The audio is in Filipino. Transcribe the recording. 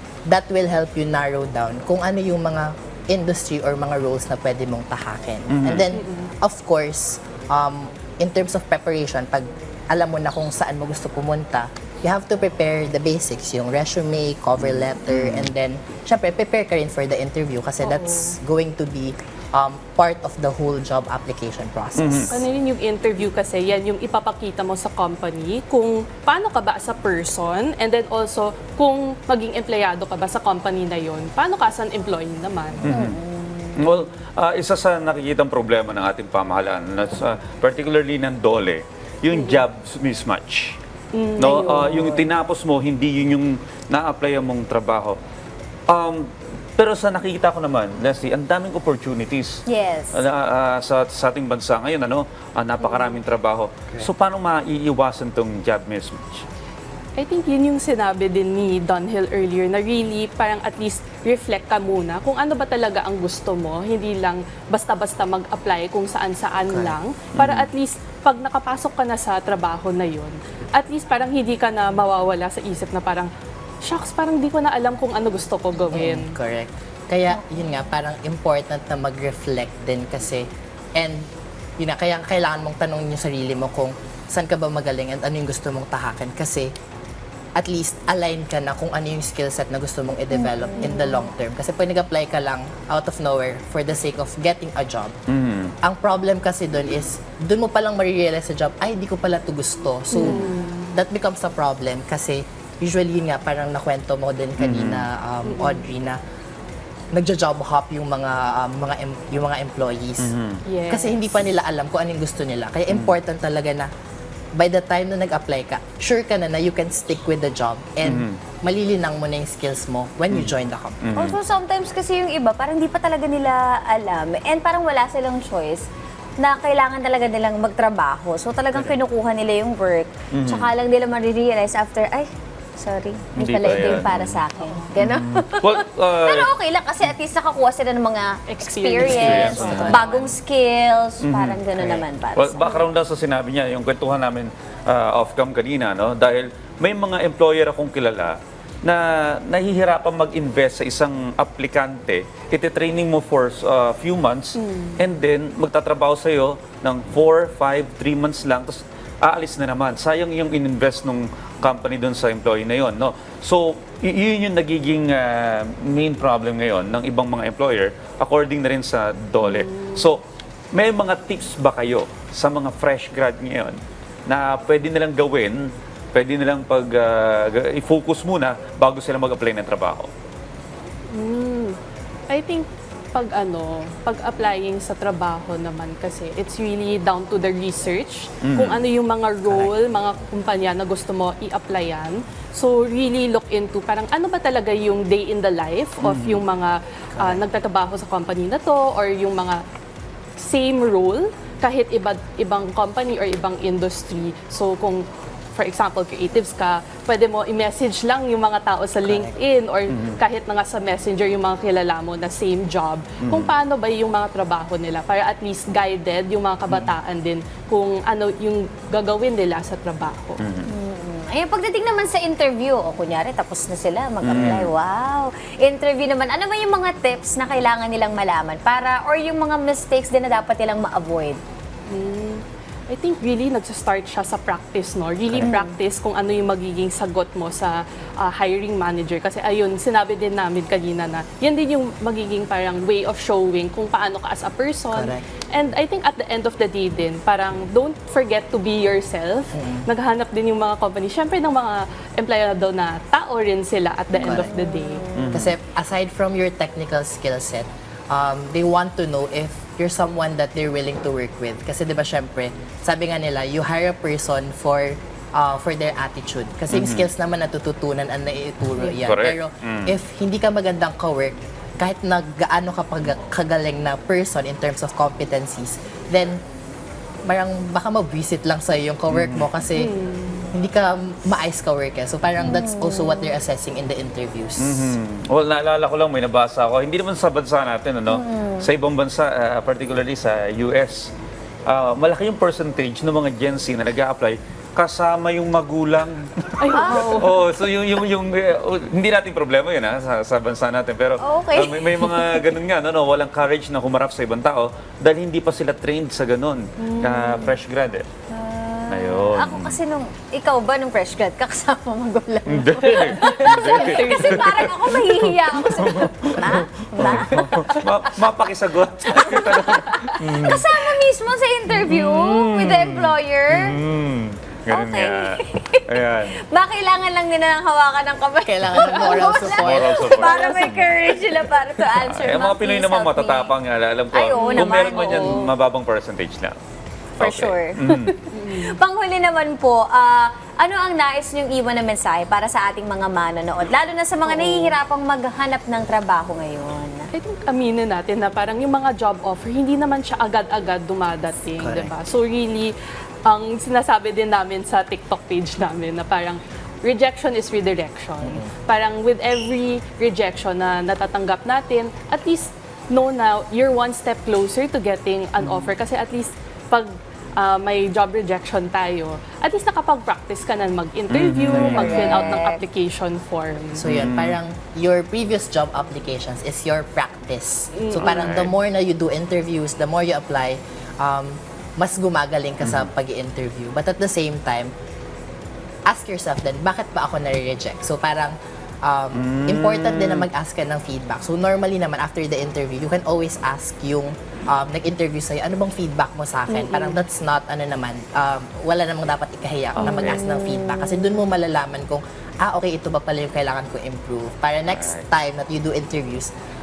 that will help you narrow down kung ano yung mga industry or mga roles na pwede mong tahakin. And then, of course, um, in terms of preparation, pag alam mo na kung saan mo gusto pumunta, you have to prepare the basics, yung resume, cover letter, and then, syempre, prepare ka rin for the interview kasi that's going to be um, part of the whole job application process. Ano yun yung interview kasi, yan yung ipapakita mo sa company kung paano ka ba as a person and then also kung maging empleyado ka ba sa company na yon paano ka as an employee naman. Well, ah, isa sa nakikitang problema ng ating pamahalaan, na sa- particularly ng DOLE, yung job mismatch. no, Ah, yung tinapos mo, hindi yun yung na-apply mong trabaho. Um, pero sa nakikita ko naman, Leslie, ang daming opportunities. Yes. Ah, ah, sa, sa ating bansa ngayon, ano, ah, napakaraming trabaho. So, paano maiiwasan tong job mismatch? I think yun yung sinabi din ni Dunhill earlier na really parang at least reflect ka muna kung ano ba talaga ang gusto mo, hindi lang basta-basta mag-apply kung saan-saan lang para at least pag nakapasok ka na sa trabaho na yun, at least parang hindi ka na mawawala sa isip na parang shucks, parang di ko na alam kung ano gusto ko gawin. Mm, correct. Kaya, yun nga, parang important na mag-reflect din kasi, and, yun nga, kaya kailangan mong tanongin yung sarili mo kung saan ka ba magaling and ano yung gusto mong tahakin kasi at least align ka na kung ano yung skill set na gusto mong i-develop in the long term. Kasi pag nag-apply ka lang out of nowhere for the sake of getting a job, ang problem kasi doon is, doon mo palang marirealize sa job, ay, di ko pala to gusto. So, that becomes a problem kasi usually yun nga, parang nakwento mo din kanina, um, Audrey, na nagja-job hop yung mga um, mga em- yung mga employees. Yes. Kasi hindi pa nila alam kung anong gusto nila. Kaya important talaga na by the time na nag-apply ka, sure ka na na you can stick with the job and malilinang mo na yung skills mo when you join the company. Also, sometimes kasi yung iba, parang di pa talaga nila alam. And parang wala silang choice na kailangan talaga nilang magtrabaho. So talagang kinukuha nila yung work. Tsaka lang nila marirealize after, ay, sorry, hindi Hindi pala pa ito yung yan. para sa akin. Ganon. Well, uh, Pero okay lang kasi at least nakakuha sila ng mga experience, Experience. Bagong skills, parang gano'n naman para Well, sa background lang sa sinabi niya, yung kwentuhan namin uh, off-cam kanina, no? dahil may mga employer akong kilala na nahihirapan mag-invest sa isang aplikante, iti-training mo for a few months, and then magtatrabaho sa'yo ng 4, 5, 3 months lang, tapos aalis na naman. Sayang yung in-invest nung company doon sa employee na yon, no? So, yun yung nagiging uh, main problem ngayon ng ibang mga employer according na rin sa DOLE. So, may mga tips ba kayo sa mga fresh grad ngayon na pwede nilang gawin, pwede nilang pag uh, i-focus muna bago sila mag-apply ng trabaho? I think pag ano, pag applying sa trabaho naman kasi it's really down to the research kung ano yung mga role, mga kumpanya na gusto mo i-applyan. So really look into parang ano ba talaga yung day in the life of yung mga ah, nagtatrabaho sa company na to or yung mga same role kahit iba, ibang company or ibang industry. So kung for example, creatives ka, pwede mo i-message lang yung mga tao sa LinkedIn or kahit na nga sa Messenger yung mga kilala mo na same job. Kung paano ba yung mga trabaho nila para at least guided yung mga kabataan din kung ano yung gagawin nila sa trabaho. Ayun, pagdating naman sa interview, o kunyari, tapos na sila mag-apply. Wow! Interview naman, ano ba yung mga tips na kailangan nilang malaman para, or yung mga mistakes din na dapat nilang ma-avoid? I think really nagsa-start siya sa practice, no? Really practice kung ano yung magiging sagot mo sa ah, hiring manager. Kasi ayun, sinabi din namin kanina na yan din yung magiging parang way of showing kung paano ka as a person. Correct. And I think at the end of the day din, parang don't forget to be yourself. Naghahanap din yung mga company. Siyempre ng mga empleyado na tao rin sila at the end of the day. Kasi aside from your technical skill set, um, they want to know if you're someone that they're willing to work with. Kasi di ba syempre, sabi nga nila, you hire a person for uh, for their attitude. Kasi yung skills naman natututunan ang naiituro yan. Correct. Pero if hindi ka magandang ka-work, kahit na gaano ka pag- kagaling na person in terms of competencies, then parang baka mabwisit lang sa'yo yung ka-work mo kasi hindi ka maayos ka-work eh. So parang that's also what they're assessing in the interviews. Hmm. Well, naalala ko lang, may nabasa ako. Hindi naman sa bansa natin, ano? Sa ibang bansa, uh, particularly sa US, uh, malaki yung percentage ng mga Gen Z na nag apply kasama yung magulang. Oh, so yung yung yung eh, oh, hindi nating problema yun ha, sa, sa bansa natin pero Okay. uh, may, may mga ganun nga no, no, walang courage na humarap sa ibang tao dahil hindi pa sila trained sa ganun na fresh grad eh. Ayun. Ako kasi nung, ikaw ba nung fresh grad, kakasama magulang? Hindi. Hindi. kasi parang ako mahihiya ako sa na, na. Ma- mapakisagot. Kasama mismo sa interview with the employer. Hmm. Ganun Okay. nga. Ayan. Ba, kailangan lang nila ng hawakan ng kamay. Kailangan ng moral support. Moral support. para may courage sila para to answer. Ay, ang mga Ma'am, Pinoy please naman help me. matatapang nga. Alam ko, Ay, oo kung naman, meron man yan, mababang percentage lang. For Okay. sure. Mm. Panghuli naman po, ah, ano ang nais niyong iwan na mensahe para sa ating mga manonood? Lalo na sa mga nahihirapang maghanap ng trabaho ngayon. I think aminin natin na parang yung mga job offer, hindi naman siya agad-agad dumadating, Correct. di ba? So really, ang sinasabi din namin sa TikTok page namin na parang rejection is redirection. Parang with every rejection na natatanggap natin, at least know na you're one step closer to getting an offer. Kasi at least pag ah, may job rejection tayo, at least nakapag-practice ka na mag-interview, mag-fill out ng application form. So yun, parang your previous job applications is your practice. So parang the more na you do interviews, the more you apply, um, mas gumagaling ka sa pag interview But at the same time, ask yourself then, bakit ba ako nare-reject? So parang um, important din na mag-ask ka ng feedback. So normally naman, after the interview, you can always ask yung um, nag-interview sa'yo, ano bang feedback mo sa akin? Parang that's not, ano naman, um, wala namang dapat ikahiya na mag-ask ng feedback. Kasi dun mo malalaman kung, ah, okay, ito ba pala yung kailangan ko improve. Para next time that you do interviews,